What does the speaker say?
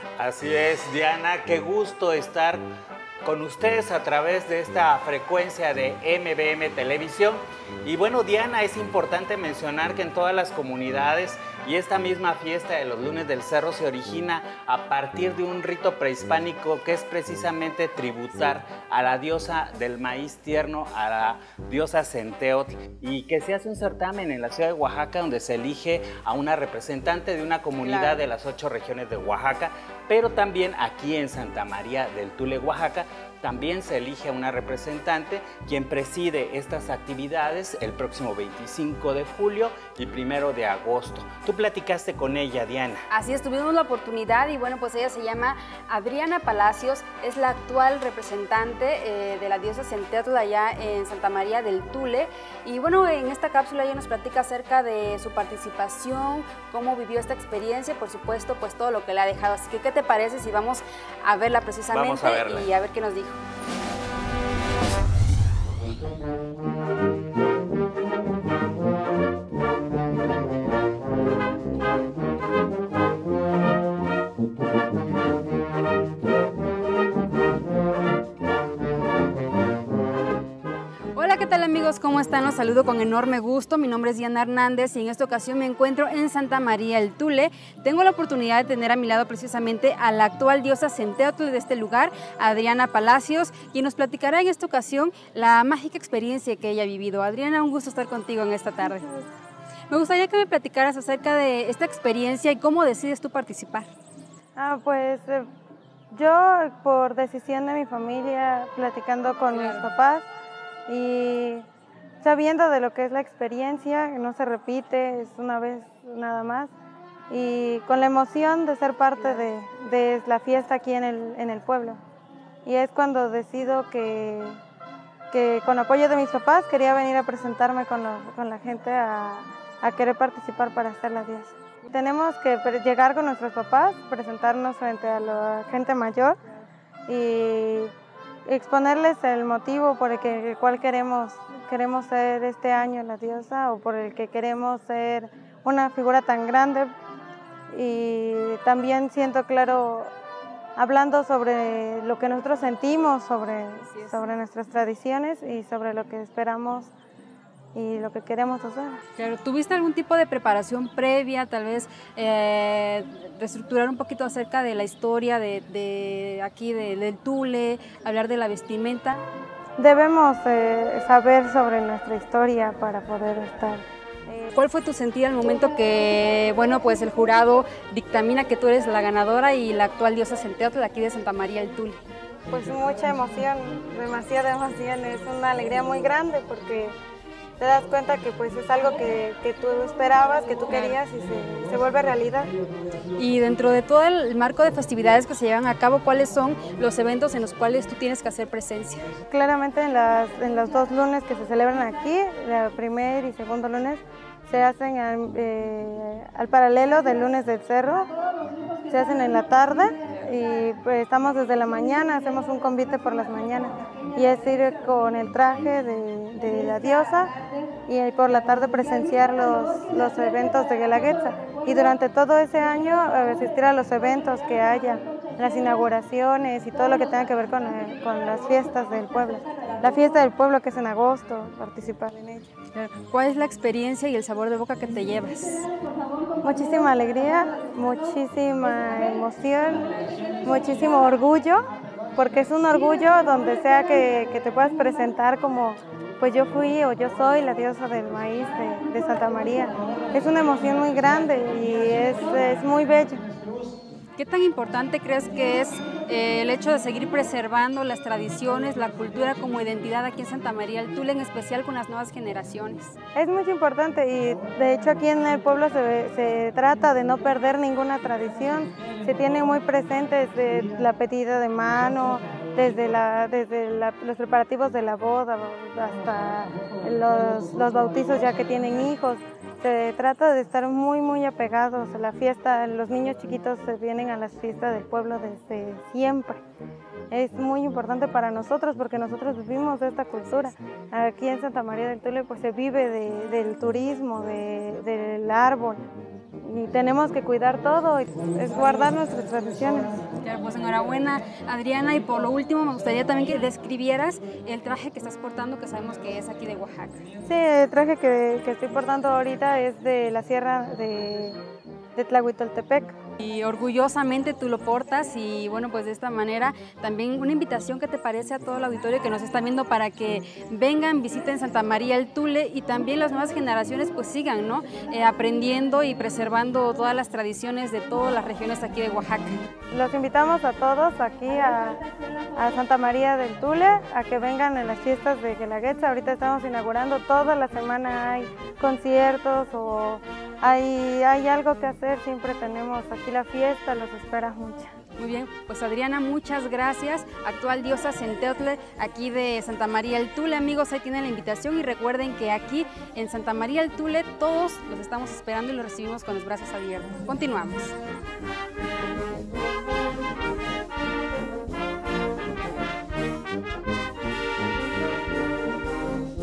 Así es, Diana, qué gusto estar con ustedes a través de esta frecuencia de MBM Televisión. Y bueno, Diana, es importante mencionar que en todas las comunidades y esta misma fiesta de los lunes del cerro se origina a partir de un rito prehispánico que es precisamente tributar a la diosa del maíz tierno, a la diosa Centeotl, y que se hace un certamen en la ciudad de Oaxaca donde se elige a una representante de una comunidad de las ocho regiones de Oaxaca, pero también aquí en Santa María del Tule, Oaxaca, también se elige a una representante quien preside estas actividades el próximo 25 de julio y primero de agosto. Tú platicaste con ella, Diana. Así es, tuvimos la oportunidad y bueno, pues ella se llama Adriana Palacios, es la actual representante eh, de la diosa Centeotl allá en Santa María del Tule. Y bueno, en esta cápsula ella nos platica acerca de su participación, cómo vivió esta experiencia, por supuesto, pues todo lo que le ha dejado. Así que, ¿qué te parece si vamos a verla precisamente y a ver qué nos dijo? よ。Amigos? ¿Cómo están? Los saludo con enorme gusto. Mi nombre es Diana Hernández y en esta ocasión me encuentro en Santa María el Tule. Tengo la oportunidad de tener a mi lado precisamente a la actual diosa Centeotl de este lugar, Adriana Palacios, quien nos platicará en esta ocasión la mágica experiencia que ella ha vivido. Adriana, un gusto estar contigo en esta tarde. Me gustaría que me platicaras acerca de esta experiencia y cómo decides tú participar. Ah, pues eh, yo por decisión de mi familia, platicando con mis papás, y sabiendo de lo que es la experiencia, no se repite, es una vez nada más, y con la emoción de ser parte de, la fiesta aquí en el, pueblo. Y es cuando decido que, que, con apoyo de mis papás quería venir a presentarme con, la gente a, a, querer participar para hacer la diosa. Tenemos que llegar con nuestros papás, presentarnos frente a la gente mayor y exponerles el motivo por el, que, cual queremos, queremos ser este año la diosa o por el que queremos ser una figura tan grande. Y también siento claro, hablando sobre lo que nosotros sentimos, sobre, sobre nuestras tradiciones y sobre lo que esperamos y lo que queremos hacer. Claro, ¿tuviste algún tipo de preparación previa, tal vez eh, reestructurar un poquito acerca de la historia de, aquí, del Tule, hablar de la vestimenta? Debemos eh, saber sobre nuestra historia para poder estar. Eh, ¿Cuál fue tu sentido al momento que, bueno, pues el jurado dictamina que tú eres la ganadora y la actual diosa Centeotl aquí de Santa María el Tule? Pues mucha emoción, demasiada emoción, es una alegría muy grande porque te das cuenta que pues es algo que, que tú esperabas, que tú querías y se, se, vuelve realidad. Y dentro de todo el marco de festividades que se llevan a cabo, ¿cuáles son los eventos en los cuales tú tienes que hacer presencia? Claramente en, las, en los dos lunes que se celebran aquí, el primer y segundo lunes, se hacen al, eh, al paralelo del lunes del cerro, se hacen en la tarde y pues, estamos desde la mañana, hacemos un convite por las mañanas y es ir con el traje de, la diosa y por la tarde presenciar los, los eventos de Guelaguetza y durante todo ese año eh, asistir a los eventos que haya, las inauguraciones y todo lo que tenga que ver con, eh, con las fiestas del pueblo. La fiesta del pueblo que es en agosto, participar en ella. ¿Cuál es la experiencia y el sabor de boca que te llevas? Muchísima alegría, muchísima emoción, muchísimo orgullo, porque es un orgullo donde sea que, te puedas presentar como pues yo fui o yo soy la diosa del maíz de, de Santa María. Es una emoción muy grande y es, es muy bello. ¿Qué tan importante crees que es eh, el hecho de seguir preservando las tradiciones, la cultura como identidad aquí en Santa María del Tule, en especial con las nuevas generaciones? Es muy importante y de hecho aquí en el pueblo se, se trata de no perder ninguna tradición. Se tiene muy presente desde la petida de mano, desde, la, desde los preparativos de la boda hasta los, los bautizos ya que tienen hijos. Se trata de estar muy, muy apegados a la fiesta. Los niños chiquitos vienen a las fiestas del pueblo desde siempre. Es muy importante para nosotros porque nosotros vivimos de esta cultura. Aquí en Santa María del Tule pues se vive del turismo, del árbol, y tenemos que cuidar todo, es guardar nuestras tradiciones. Claro, pues enhorabuena Adriana y por lo último me gustaría también que describieras el traje que estás portando que sabemos que es aquí de Oaxaca. Sí, el traje que, que estoy portando ahorita es de la sierra de, de Tlahuitoltepec y orgullosamente tú lo portas y bueno, pues de esta manera también una invitación que te parece a todo el auditorio que nos está viendo para que vengan, visiten Santa María el Tule y también las nuevas generaciones pues sigan, ¿no? Eh, aprendiendo y preservando todas las tradiciones de todas las regiones aquí de Oaxaca. Los invitamos a todos aquí a, Santa María del Tule a que vengan en las fiestas de Guelaguetza. Ahorita estamos inaugurando, toda la semana hay conciertos o hay, hay algo que hacer, siempre tenemos aquí la fiesta, los espera mucho. Muy bien, pues Adriana, muchas gracias. Actual diosa Centeotle, aquí de Santa María el Tule. Amigos, ahí tienen la invitación y recuerden que aquí en Santa María el Tule todos los estamos esperando y los recibimos con los brazos abiertos. Continuamos.